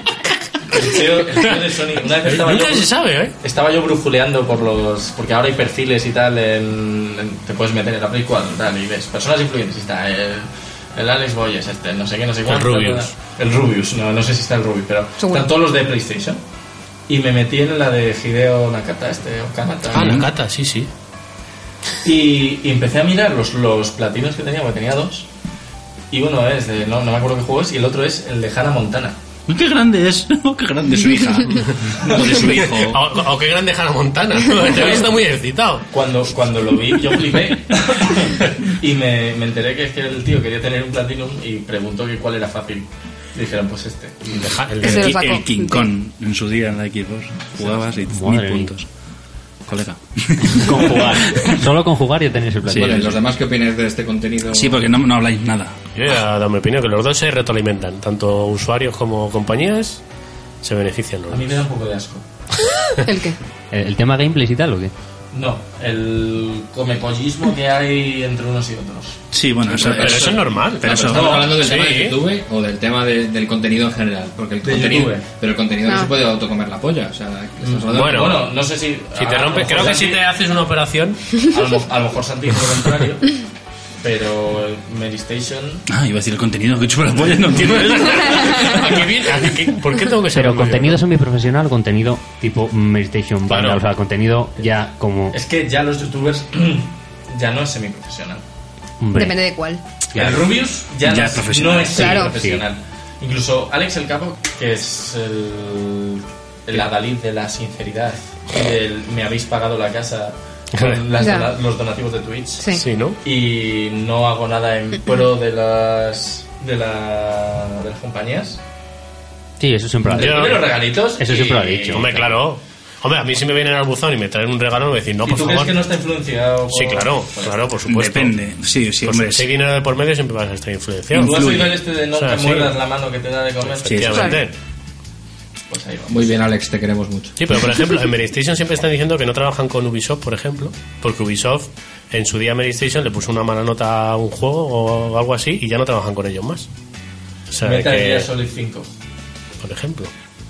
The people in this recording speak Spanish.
el CEO, el CEO de Sony, una vez estaba yo, Nunca se sabe, ¿eh? estaba yo brujuleando por los... Porque ahora hay perfiles y tal, en- en- te puedes meter en la Play 4 y tal, y ves personas influyentes, y está el, el Alex Boyes, este, no sé qué, no sé cuánto. Rubius. El Rubius, no, no sé si está el Rubius, pero Seguro. están todos los de PlayStation. Y me metí en la de Hideo Nakata, este, o Kanata. Ah, Nakata, sí, sí. Y, y empecé a mirar los, los platinos que tenía, porque tenía dos. Y uno es de, no, no me acuerdo qué juego es, y el otro es el de Hannah Montana. ¡Qué grande es! ¡Qué grande es su hija! O de su hijo. O, o qué grande Hannah Montana. Te he visto muy excitado. Cuando, cuando lo vi, yo flipé. y me, me enteré que es que el tío quería tener un platinum y preguntó que cuál era fácil. Dijeron, pues este. El de Ja- el de- Se lo El, sacó. el King Kong en su día en la Xbox. Jugabas y mil Madre mía. puntos. Colega. Con jugar. Solo con jugar ya tenías el platillo. Vale, los demás, ¿qué opináis de este contenido? Sí, porque no, no habláis nada. Yo ya he dado mi opinión, que los dos se retroalimentan. Tanto usuarios como compañías se benefician. los A dos. mí me da un poco de asco. ¿El qué? ¿El, el tema gameplays y tal o qué? No, el comepollismo que hay entre unos y otros. Sí, bueno, eso, Pero eso es normal. Pero eso- ¿Estamos hablando del Sí. tema de YouTube o del tema de- del contenido en general? Porque el De contenido, YouTube. pero el contenido no. No. se puede autocomer la polla. O sea, estamos hablando Mm. Bueno, Bueno, no sé si. si te a lo rompes, mejor creo que Santi- si te haces una operación. A lo, mo- a lo mejor Santi dijo lo contrario. Pero el Mary Station Ah, iba a decir el contenido que chupa la polla, no entiendo. Aquí viene- aquí- ¿Por qué tengo que ser Pero hombre? contenido semiprofesional, contenido tipo meditation banda, Claro. o sea, contenido ya como... Es que ya los youtubers ya no es semiprofesional. hombre, Depende de cuál. El Rubius ya, Ya no es es profesional. no es Claro. semiprofesional. Incluso Alex el Capo, que es el, el adalid de la sinceridad, y del me habéis pagado la casa con las Ya. dona- los donativos de Twitch. Sí. Sí, ¿no? Y no hago nada en pro de las de, la- de las compañías. Sí, eso siempre lo De hago. Yo- los regalitos. Eso y- siempre lo he dicho. Hombre, claro. Hombre, a mí si me vienen al buzón y me traen un regalo, me dicen, no, ¿Y por tú favor. crees que no está influenciado? por- Sí, claro, claro, por supuesto. Depende, sí, sí, Pues hombre, si hay dinero de por medio, siempre vas a estar influenciado. ¿Tú has oído el este de no O sea, te sí. muerdas la mano que te da de comer? Efectivamente. Pues ahí va. Muy bien, Alex, te queremos mucho. Sí, pero por ejemplo, en Mary Station siempre están diciendo que no trabajan con Ubisoft, por ejemplo, porque Ubisoft en su día a Mary Station le puso una mala nota a un juego o algo así y ya no trabajan con ellos más. O sea, Metal que- Gear Solid 5. por ejemplo.